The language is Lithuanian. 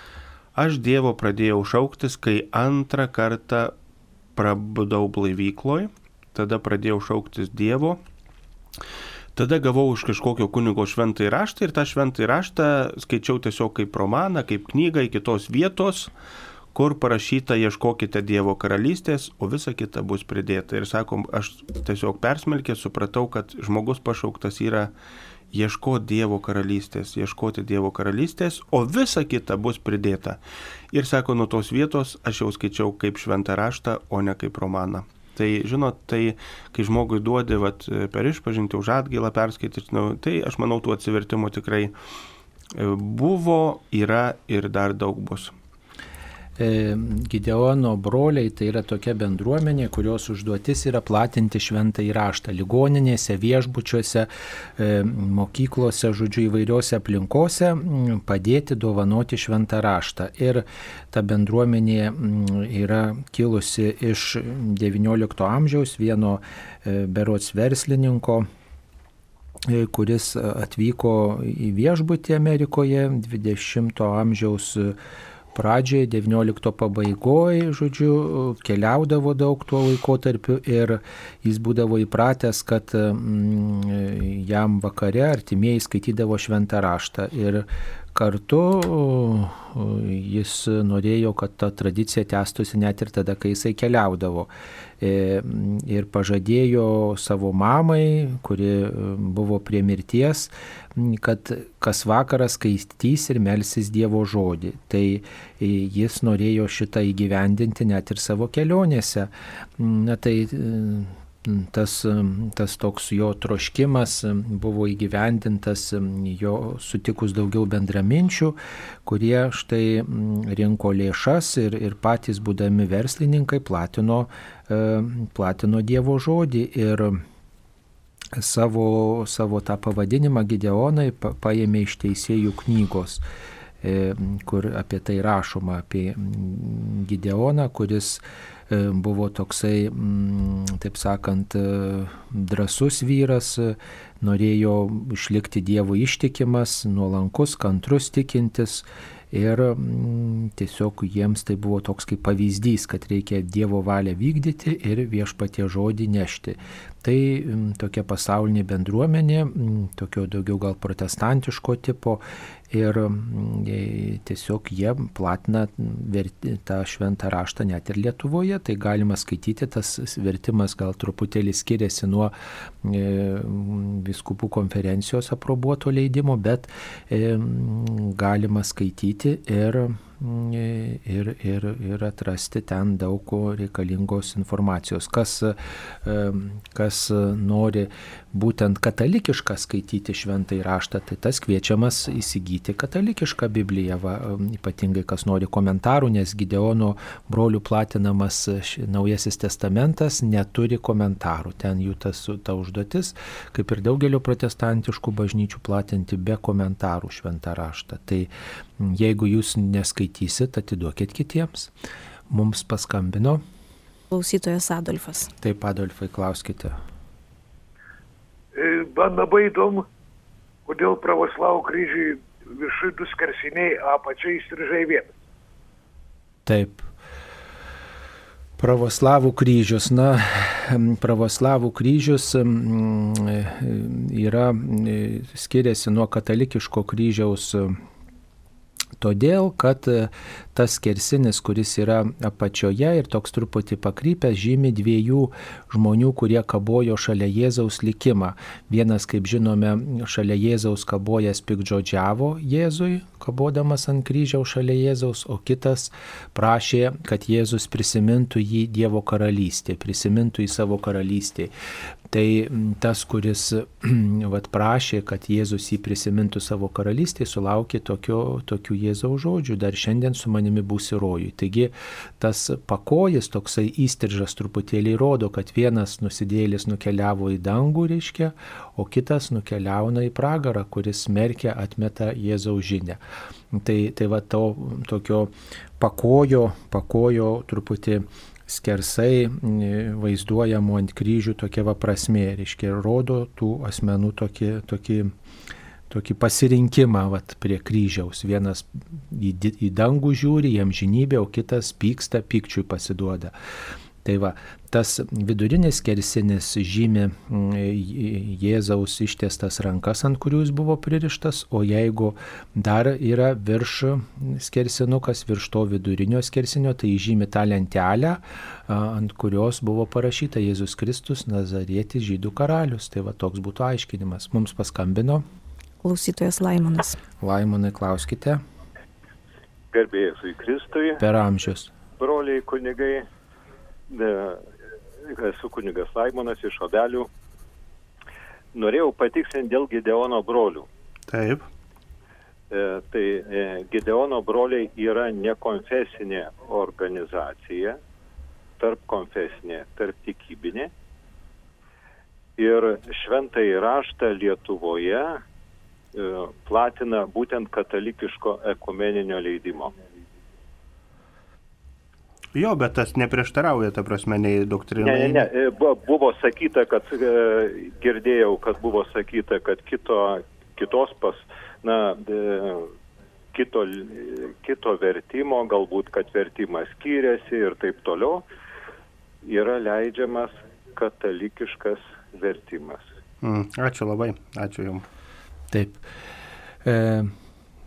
aš Dievo pradėjau šauktis, kai antrą kartą prabudau blaivykloj, tada pradėjau šauktis Dievo. Tada gavau iš kažkokio kunigo šventąjį raštą ir tą šventąjį raštą skaičiau tiesiog kaip romaną, kaip knygą į kitos vietos, kur parašyta ieškokite Dievo karalystės, o visa kita bus pridėta. Ir sakom, aš tiesiog persmelkė, supratau, kad žmogus pašauktas yra ieškoti Dievo karalystės, ieškoti Dievo karalystės, o visa kita bus pridėta. Ir sako, nuo tos vietos aš jau skaičiau kaip šventą raštą, o ne kaip romaną. Tai, žinot, tai kai žmogui duodi vat, per išpažinti už atgailą perskaityti, nu, tai aš manau, tų atsivertimų tikrai e, buvo, yra ir dar daug bus. E, Gideono broliai tai yra tokia bendruomenė, kurios užduotis yra platinti šventą įraštą ligoninėse, viešbučiuose, e, mokyklose, žodžiu, įvairiose aplinkose, padėti dovanoti šventą raštą. Ir ta bendruomenė yra kilusi iš XIX amžiaus vieno e, berots verslininko kuris atvyko į viešbutį Amerikoje 20 amžiaus pradžioje, XIX pabaigoje, žodžiu, keliaudavo daug tuo laikotarpiu ir jis būdavo įpratęs, kad mm, jam vakare artimieji skaitydavo šventą raštą. Ir kartu jis norėjo, kad ta tradicija tęstųsi net ir tada, kai jisai keliaudavo. E, ir pažadėjo savo mamai, kuri buvo prie mirties, kad kas vakarą skaitys ir melsis Dievo žodį. Tai jis norėjo šitą įgyvendinti net ir savo kelionėse. Na tai tas, tas toks jo troškimas buvo įgyvendintas jo sutikus daugiau bendraminčių, kurie štai rinko lėšas ir, ir patys būdami verslininkai platino, e, platino Dievo žodį. Ir savo, savo tą pavadinimą Gideonai paėmė iš teisėjų knygos e, kur apie tai rašoma, apie Gideoną, kuris buvo toksai, mm, taip sakant, e, drasus vyras, e, norėjo išlikti Dievo ištikimas, nuolankus, kantrus tikintis ir mm, tiesiog jiems tai buvo toks kaip pavyzdys, kad reikia Dievo valią vykdyti ir viešpatie žodį nešti. Tai mm, tokia pasaulinė bendruomenė, tokio daugiau gal protestantiško tipo ir mm, tiesiog jie platina verti, tą šventą raštą net ir Lietuvoje, tai galima skaityti, tas vertimas gal truputėlį skiriasi nuo e, viskupų konferencijos aprobuoto leidimo, bet e, galima skaityti ir ir, ir, ir atrasti ten daug reikalingos informacijos. Kas, kas nori būtent katalikišką skaityti šventai raštą, tai tas kviečiamas įsigyti katalikišką Bibliją, va, ypatingai kas nori komentarų, nes Gideono brolių platinamas Naujasis testamentas neturi komentarų. Ten jų tas, ta užduotis, kaip ir daugelio protestantiškų bažnyčių platinti be komentarų šventą raštą. Tai jeigu jūs neskaitysit, atiduokit kitiems. Mums paskambino. Klausytojas Adolfas. Taip, Adolfai, klauskite. man labai įdomu, kodėl pravoslavų kryžiui viršui du skersiniai, apačiai įstrižai vienas. Taip. Pravoslavų kryžius. Na, pravoslavų kryžius yra, skiriasi nuo katalikiško kryžiaus todėl, kad e, tas skersinis, kuris yra apačioje ir toks truputį pakrypęs, žymi dviejų žmonių, kurie kabojo šalia Jėzaus likimą. Vienas, kaip žinome, šalia Jėzaus kabojęs pikdžodžiavo Jėzui, kabodamas ant kryžiaus šalia Jėzaus, o kitas prašė, kad Jėzus prisimintų jį Dievo karalystė, prisimintų į savo karalystę. Tai tas, kuris vat, prašė, kad Jėzus jį prisimintų savo karalystėje, sulaukė tokio, tokių Jėzaus žodžių, dar šiandien su manimi būsi rojui. Taigi tas pakojas, toksai įstiržas truputėlį rodo, kad vienas nusidėlis nukeliavo į dangų, reiškia, o kitas nukeliauna į pragarą, kuris smerkia, atmeta Jėzaus žinę. Tai, tai va to tokio pakojo, pakojo truputį skersai vaizduojamų ant kryžių tokia va prasme, reiškia, rodo tų asmenų tokį, tokį, tokį pasirinkimą vat, prie kryžiaus. Vienas į, į dangų žiūri, jam žinybė, o kitas pyksta, pykčiui pasiduoda. Tai va, tas vidurinis kersinis žymi Jėzaus ištiestas rankas, ant kurių jis buvo pririštas, o jeigu dar yra virš skersinukas, virš to vidurinio skersinio, tai žymi tą lentelę, ant kurios buvo parašyta Jėzus Kristus, Nazarėtis, žydų karalius. Tai va toks būtų aiškinimas. Mums paskambino. Klausytojas Laimonas. Laimonai, klauskite. Garbėjus į Kristui. Per amžius. Broliai kunigai, esu kunigas Laimonas iš Obelių. Norėjau patikslinti dėl Gideono brolių. Taip. E, tai e, Gideono broliai yra nekonfesinė organizacija, tarp konfesinė, tarp tikybinė. Ir šventai raštą Lietuvoje e, platina būtent katalikiško ekumeninio leidimo. Jo, bet tas neprieštarauja, ta prasme, nei doktrinai. Ne, ne, ne. Bu- Buvo sakyta, kad e, girdėjau, kad buvo sakyta, kad kito, kitos pas, na, e, kito, kito vertimo, galbūt, kad vertimas skiriasi ir taip toliau, yra leidžiamas katalikiškas vertimas. Mm, ačiū labai, ačiū Jums. Taip. E,